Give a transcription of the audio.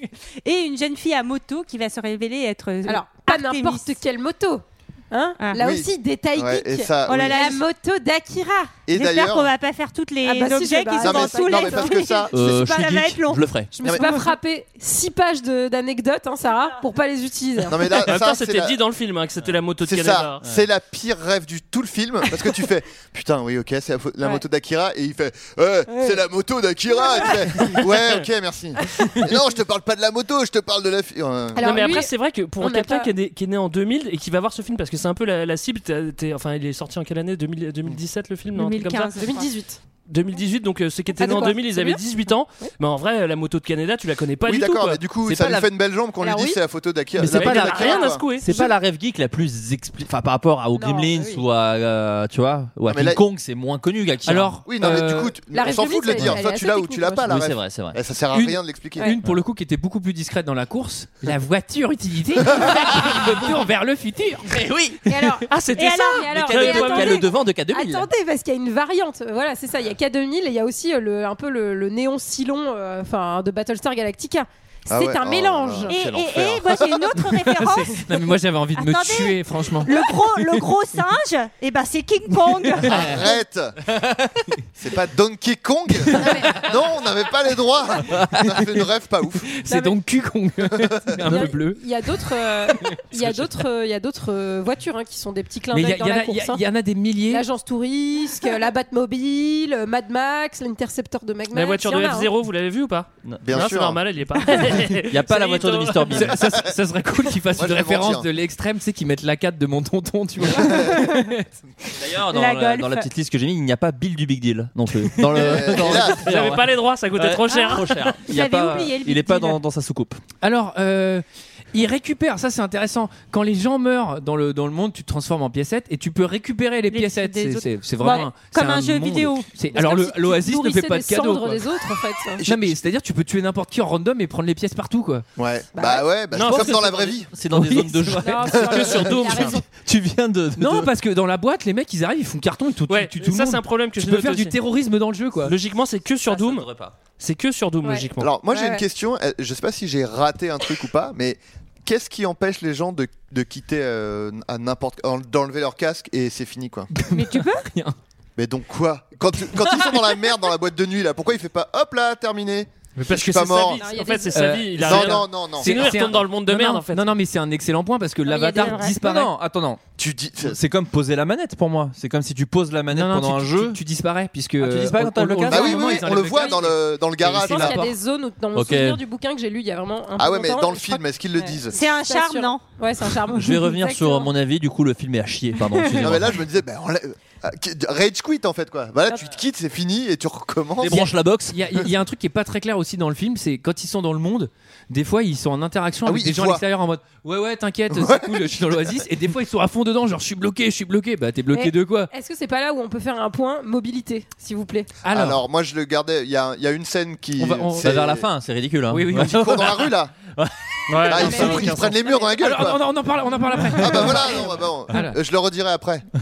et une jeune fille à moto qui va se révéler être. euh, Alors, pas Artemis. n'importe quelle moto. Hein Ah. Là Oui. aussi, détail Ouais, et geek. ça, Oh là oui. là, La moto d'Akira. Et J'espère d'ailleurs. qu'on va pas faire toutes les Ah bah si, objets je- bah, qui sont non, dans mais- tous non, les mais parce que ça, Euh, pas- je suis ça va geek, être long. je le ferai. Je me suis pas frappé 6 pages de- d'anecdotes, hein, Sarah, pour pas les utiliser. hein. En même ça, temps, c'est c'était la- dit dans hein. le film hein, que c'était la moto de C'est Canada. ça, c'est la pire rêve du tout le film parce que tu fais putain, oui, ok, c'est la, fo- la Ouais. moto d'Akira et il fait euh, c'est la moto d'Akira. Et tu fais, ouais, ok, merci. Et non, je te parle pas de la moto, je te parle de la fille. Ah, Euh, non, mais après, c'est vrai que pour on n'a quelqu'un pas- qui, est né- qui est né en 2000 et qui va voir ce film, parce que c'est un peu la, la cible, t'as- t'es- enfin, il est sorti en quelle année 2000 2017 le film non, un truc comme ça 2015, 2018. 2018, donc euh, ceux qui étaient Ah, nés en d'accord. 2000, ils C'est avaient bien. 18 ans. Mais en vrai, euh, la moto de Canada, tu la connais pas Oui, du tout. d'accord, quoi. mais du coup, C'est ça pas lui fait une belle jambe qu'on lui Alors dise oui. c'est la photo d'Akira. Mais c'est pas la rien à secouer. C'est pas la rêve geek la plus expli- enfin par rapport à au Gremlins ou à euh, tu vois ou à mais King là- Kong, c'est moins connu qu'Akira. Alors, Oui, non, mais Euh, du coup, tu- la on rêve s'en fout de le geek, dire. elle est Toi, assez tu l'as ou tu technique, l'as pas la Oui, rêve. c'est vrai, c'est vrai. Eh, Ça sert à Une- rien de l'expliquer. Une pour le coup qui était beaucoup plus discrète dans la course, la voiture utilité qui me tourne vers le futur. Mais oui. Et alors Ah, Et alors, et alors, Quel et attendez. le devant de K2000. Attendez, parce qu'il y a une variante. Voilà, c'est ça. Il y a K2000 et il y a aussi euh, le, un peu le, le néon Cylon euh, enfin, de Battlestar Galactica. C'est Ah ouais, un oh mélange. là là, quel Et- et moi, j'ai une autre référence. C'est- Non mais moi j'avais envie de me tuer franchement. Le gros, le gros singe, et ben c'est King Kong. Arrête C'est pas Donkey Kong Non, on n'avait pas les droits On a fait une rêve pas ouf C'est donc Q-Kong Un Il y a- peu bleu. Il y a d'autres, euh, il y a d'autres, euh, il y a d'autres euh, voitures hein, qui sont des petits clins Mais il y d'œil a- il y en a- dans la il y a- course. hein. il y en a des milliers. L'agence touristique, euh, la Batmobile, euh, Mad Max, l'intercepteur de Mad Max. La voiture il y de en a, hein. F0, vous l'avez vu ou pas Bien Non, sûr. C'est normal, elle y est pas. Il y a pas la voiture de Mr Bean. Ça, ça- ça serait cool qu'ils fassent Moi, une je vais référence mentir. de l'extrême, c'est qu'ils mettent la 4 de mon tonton, tu vois. D'ailleurs, dans La la, golf. dans la petite liste que j'ai mis, il n'y a pas Bill du Big Deal non plus. Dans le, Euh, dans- hélas. J'avais pas les droits, ça coûtait Ouais, trop cher. Ah, Trop cher. Il J'avais n'est pas, oublié le il est Big pas Deal. dans, dans sa soucoupe. Alors, euh, il récupère, ça c'est intéressant, quand les gens meurent dans le, dans le monde, tu te transformes en piécettes et tu peux récupérer les, piécettes. des C'est- autres. C'est c'est Ouais, vraiment c'est comme un jeu monde. vidéo. C'est- C'est Alors comme le- hein. si tu l'oasis ne fait nourrissais pas des de cadeaux. cendres quoi. des autres, en fait. Non mais c'est-à-dire tu peux tuer n'importe qui en random et prendre les pièces partout quoi. Ouais. Bah, ouais, bah, c'est comme dans la vraie vie. C'est dans des zones de jeu. que sur Doom. Tu viens de, Non parce que dans la boîte les mecs ils arrivent ils font carton ils tout tu tout le ça monde. c'est un problème que tu je peux note faire du aussi. terrorisme dans le jeu quoi. Ah, Logiquement c'est que sur Doom. C'est que sur Doom Ouais. logiquement. Alors moi j'ai une question, euh, je sais pas si j'ai raté un truc ou pas, mais qu'est-ce qui empêche les gens de, de quitter euh, à n'importe en- d'enlever leur casque et c'est fini quoi Mais tu peux Rien. Mais donc quoi quand, tu- quand ils sont dans la merde dans la boîte de nuit là, pourquoi il fait pas hop là terminé Mais parce Je suis que pas c'est sa mort. vie. Non, il y a En fait, des- c'est sa Euh, vie, il a Non rien. non non non. C'est- c'est un- non, non, Non non mais c'est un excellent point parce que il y a des l'avatar vrais- disparaît. Non, non, attends, non. Tu dis. C'est comme poser la manette pour moi. C'est comme si tu poses la manette Non, non, tu- pendant un tu- jeu. tu disparais puisque. Ah, tu disparais euh, quand t'as on- le on- casque. Bah Ah oui, oui, on le voit dans le dans le garage. Je pense qu'il y a des zones où, dans mon Ok. souvenir du bouquin que j'ai lu, il y a vraiment un Ah peu ouais mais longtemps, dans le je crois film est-ce qu'ils le disent C'est un charme, non Ouais, c'est un charme. Je vais revenir sur mon avis. Du coup, le film est à chier. Pardon. Non excusez-moi. Ah, mais là je me disais bah, on l'a- euh, qui- rage quit en fait quoi. Voilà tu te quittes c'est fini et tu recommences. Débranche la box. Il y, a- il y a un truc qui est pas très clair aussi dans le film, c'est quand ils sont dans le monde, des fois ils sont en interaction Ah avec oui, des ils gens à voient. l'extérieur en mode ouais ouais t'inquiète c'est cool je suis dans l'oasis et des fois ils sont à fond dedans genre je suis bloqué je suis bloqué bah t'es bloqué Mais de quoi Est-ce que c'est pas là où on peut faire un point mobilité, s'il vous plaît Alors, moi je le gardais. Il y a, il y a une scène qui. On va, on- c'est- va vers la fin. C'est ridicule. Hein. Oui, oui, ils courent dans la rue, là. Ouais. Ah, ils, sont- ils prennent les murs dans la gueule. Alors, quoi. on, on en parle on en parle après Ah bah voilà, non, bah, bon. Euh, je le redirai après.